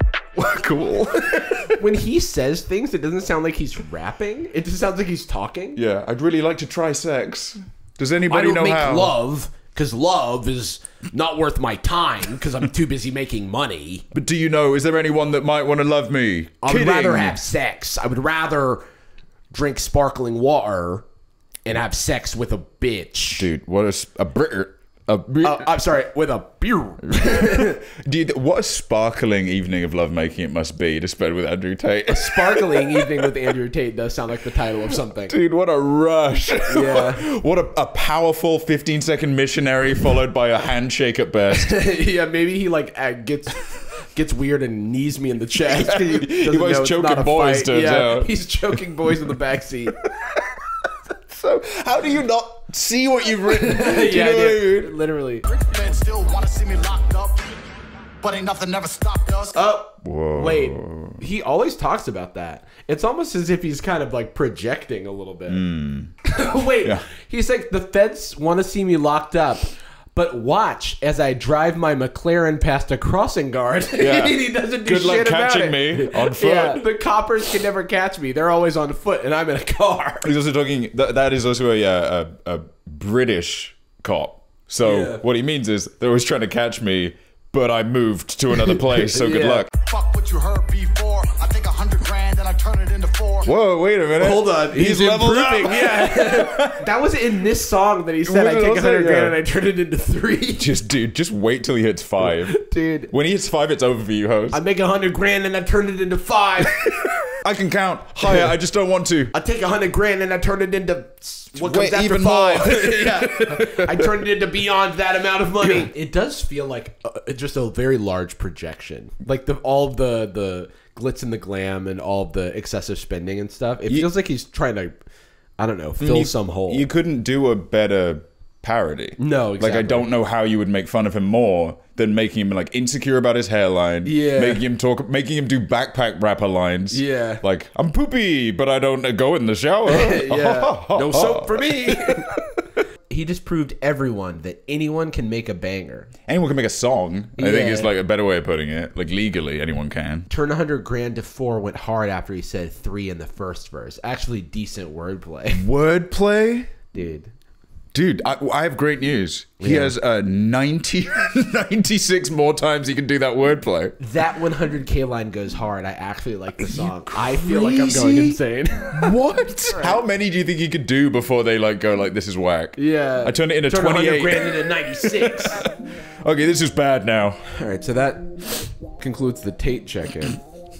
cool. when he says things, it doesn't sound like he's rapping. It just sounds like he's talking. yeah, I'd really like to try sex. Does I anybody don't know make how? love because love is not worth my time because I'm too busy making money. But do you know? Is there anyone that might want to love me? I would Kidding. rather have sex. I would rather drink sparkling water and have sex with a bitch. Dude, what a Brit. A. Uh, I'm sorry, with a beer. Dude, what a sparkling evening of lovemaking it must be to spend with Andrew Tate. A sparkling evening with Andrew Tate does sound like the title of something. Dude, what a rush. Yeah. what a, a powerful 15 second missionary followed by a handshake at best. yeah, maybe he like uh, gets gets weird and knees me in the chest. He, doesn't was choking boys, yeah, out. he's choking boys in the back seat. so, how do you not see what you've written? Do you yeah, know what I dude, mean? literally. Men still want to see me locked up. But ain't nothing ever stopped us. Oh, Whoa. wait. He always talks about that. It's almost as if he's kind of like projecting a little bit. wait, Hmm. Yeah. he's like, the feds want to see me locked up, But watch as I drive my McLaren past a crossing guard. Yeah. he doesn't do Good luck shit about catching it. me on foot. Yeah, the coppers can never catch me. They're always on foot, and I'm in a car. He's also talking. That, that is also a, uh, a a British cop. So Yeah. what he means is they're always trying to catch me, but I moved to another place. So good Yeah. luck. Fuck what you heard before. Whoa, wait a minute. Hold on, he's, He's, leveled improving. up. Yeah, that was in this song that he said. I Was take a hundred grand Yeah. and I turn it into three. Just dude, just wait till he hits five. Dude, When he hits five, it's over for you, host. I make a hundred grand and I turn it into five. I can count higher. I just don't want to. I take a hundred grand and I turn it into what Wait, after even five. yeah, I turn it into beyond that amount of money. It does feel like uh, just a very large projection, like the all the the glitz and the glam and all the excessive spending and stuff. It feels like he's trying to, I don't know, fill You- some hole. You couldn't do a better parody. No, Like I don't know how you would make fun of him more than making him like insecure about his hairline. Yeah. Making him talk, making him do backpack rapper lines. Yeah. Like I'm poopy, but I don't go in the shower. yeah, no soap for me. he just proved everyone that anyone can make a banger. Anyone can make a song. I think Yeah. is like a better way of putting it. Like legally, anyone can. Turn 100 grand to four went hard after he said three in the first verse. Actually, decent wordplay, Wordplay. dude. Dude, I, I have great news. He has uh, 90, 96 more times he can do that wordplay. That 100k line goes hard. I actually like the song. I feel like I'm going insane. What? How many do you think he could do before they like go like this is whack? yeah. I turned it into Turn 100 28. grand into 96. Okay, this is bad now. All right, so that concludes the Tate check-in.